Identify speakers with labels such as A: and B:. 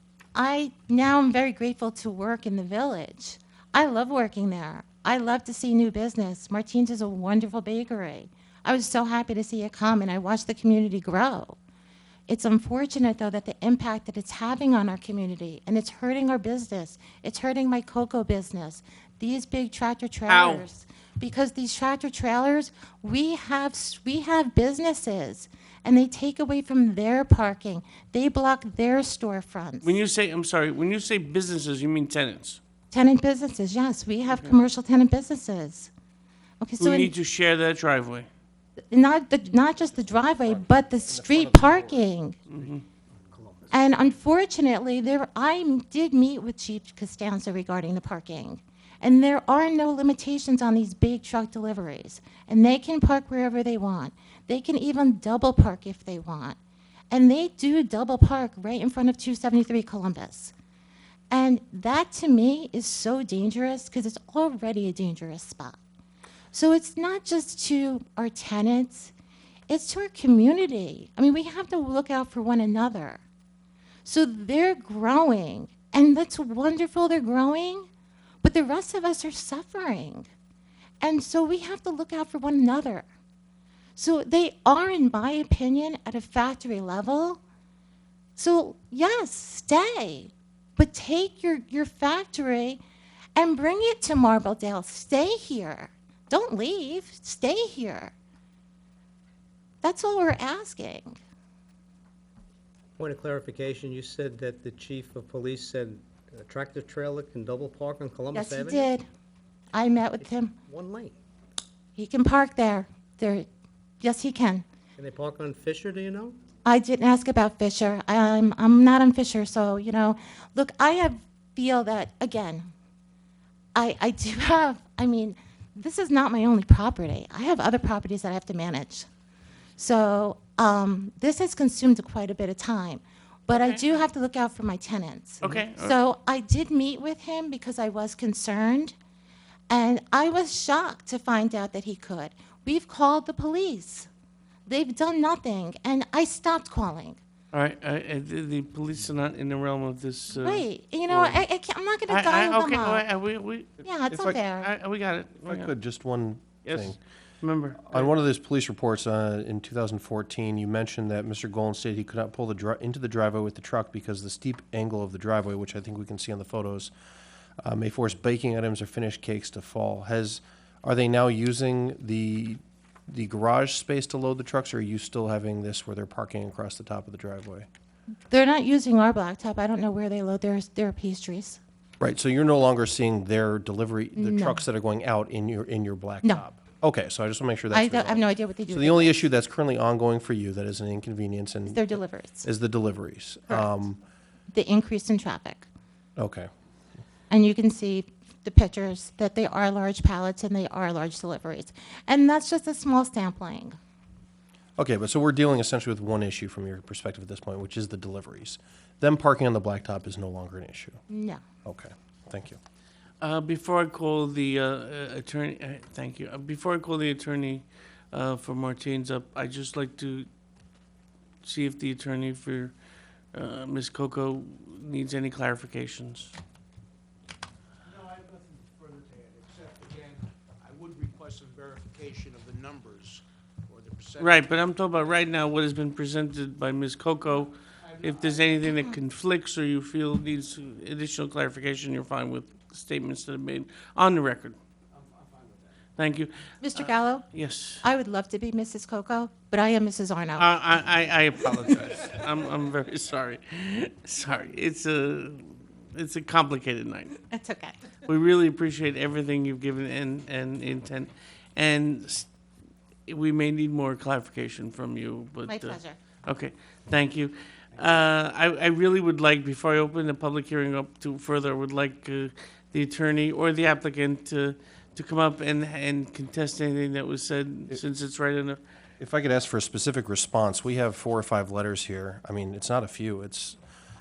A: I now am very grateful to work in the village. I love working there. I love to see new business. Martine's is a wonderful bakery. I was so happy to see it come, and I watched the community grow. It's unfortunate, though, that the impact that it's having on our community and it's hurting our business. It's hurting my cocoa business. These big tractor trailers, because these tractor trailers, we have s- we have businesses, and they take away from their parking. They block their storefronts.
B: When you say, I'm sorry, when you say businesses, you mean tenants
A: tenant businesses, yes, we have commercial tenant businesses. Okay, so
B: who
A: in-
B: need to share their driveway.
A: not the, not just the driveway, but the street parking. And unfortunately, there, I did meet with Chief Costanza regarding the parking. And there are no limitations on these big truck deliveries. And they can park wherever they want. They can even double park if they want. And they do double park right in front of 273 Columbus. And that to me is so dangerous because it's already a dangerous spot. So it's not just to our tenants, it's to our community. I mean, we have to look out for one another. So they're growing, and that's wonderful, they're growing, but the rest of us are suffering. And so we have to look out for one another. So they are, in my opinion, at a factory level. So, yes, stay, but take your, your factory and bring it to Marbledale. Stay here. Don't leave. Stay here. That's all we're asking.
C: Point of clarification, you said that the chief of police said a tractor trailer can double park on
A: Yes,
C: Columbus
A: he
C: Avenue?
A: did. I met with him.
C: One lane.
A: He can park there. There, yes, he can.
C: Can they park on Fisher, do you know?
A: I didn't ask about Fisher. I'm, I'm not on Fisher, so, you know, look, I have, feel that, again, I, I do have, I mean, this is not my only property. I have other properties that I have to manage. So, um, this has consumed quite a bit of time, but I do have to look out for my tenants.
B: Okay, all
A: So I did meet with him because I was concerned, and I was shocked to find out that he could. We've called the police. They've done nothing, and I stopped calling.
B: All right, I, I, the, the police are not in the realm of this. Uh,
A: Wait, you know,
B: or-
A: I, I can't, I'm not
B: I,
A: gonna
B: I,
A: dial them
B: okay, all
A: up.
B: right, we, we,
A: Yeah, it's
D: If I-
A: unfair.
B: I, I- we got it.
D: If I
B: we got
D: could,
B: it.
D: just one
B: Yes.
D: thing.
B: Remember,
D: On one of those police reports uh, in 2014, you mentioned that Mr. Golan stated he could not pull the dri- into the driveway with the truck because the steep angle of the driveway, which I think we can see on the photos, uh, may force baking items or finished cakes to fall. Has are they now using the the garage space to load the trucks, or are you still having this where they're parking across the top of the driveway?
A: They're not using our blacktop. I don't know where they load their, their pastries.
D: Right. So you're no longer seeing their delivery, the
A: No.
D: trucks that are going out in your in your blacktop. Okay. So I just want to make sure that's.
A: I don't, I have
D: resolved.
A: no idea what they do.
D: So
A: with
D: the
A: their-
D: only issue that's currently ongoing for you that is an inconvenience and
A: Their deliveries,
D: is the deliveries. Um,
A: the increase in traffic.
D: okay.
A: And you can see the pictures that they are large pallets and they are large deliveries. And that's just a small sampling.
D: Okay, but so we're dealing essentially with one issue from your perspective at this point, which is the deliveries. Them parking on the blacktop is no longer an issue.
A: No.
D: Okay, thank you.
B: uh, before I call the uh, uh, attorney, uh, thank you. Uh, before I call the attorney uh, for Martine's up, I'd just like to see if the attorney for uh, Ms. Coco needs any clarifications.
E: No, I have nothing further to add, except again, I would request some verification of the numbers or the percentage.
B: Right, but I'm talking about right now what has been presented by Ms. Coco. If there's anything that conflicts or you feel needs additional clarification, you're fine with statements that have been on the record. Thank you.
A: Mr. Gallo,
B: Yes.
A: I would love to be Mrs. Coco, but I am Mrs. Arno.
B: I, I, I- I apologize. I'm, I'm very sorry. Sorry. It's a, it's a complicated night.
A: That's okay.
B: We really appreciate everything you've given and, and intent. And s- we may need more clarification from you, but.
A: My
B: uh,
A: pleasure.
B: Okay, thank you. Uh, I, I really would like, before I open the public hearing up to further, I would like uh, the attorney or the applicant to, to come up and, and contest anything that was said, since it's right in the,
D: If I could ask for a specific response, we have four or five letters here. I mean, it's not a few, it's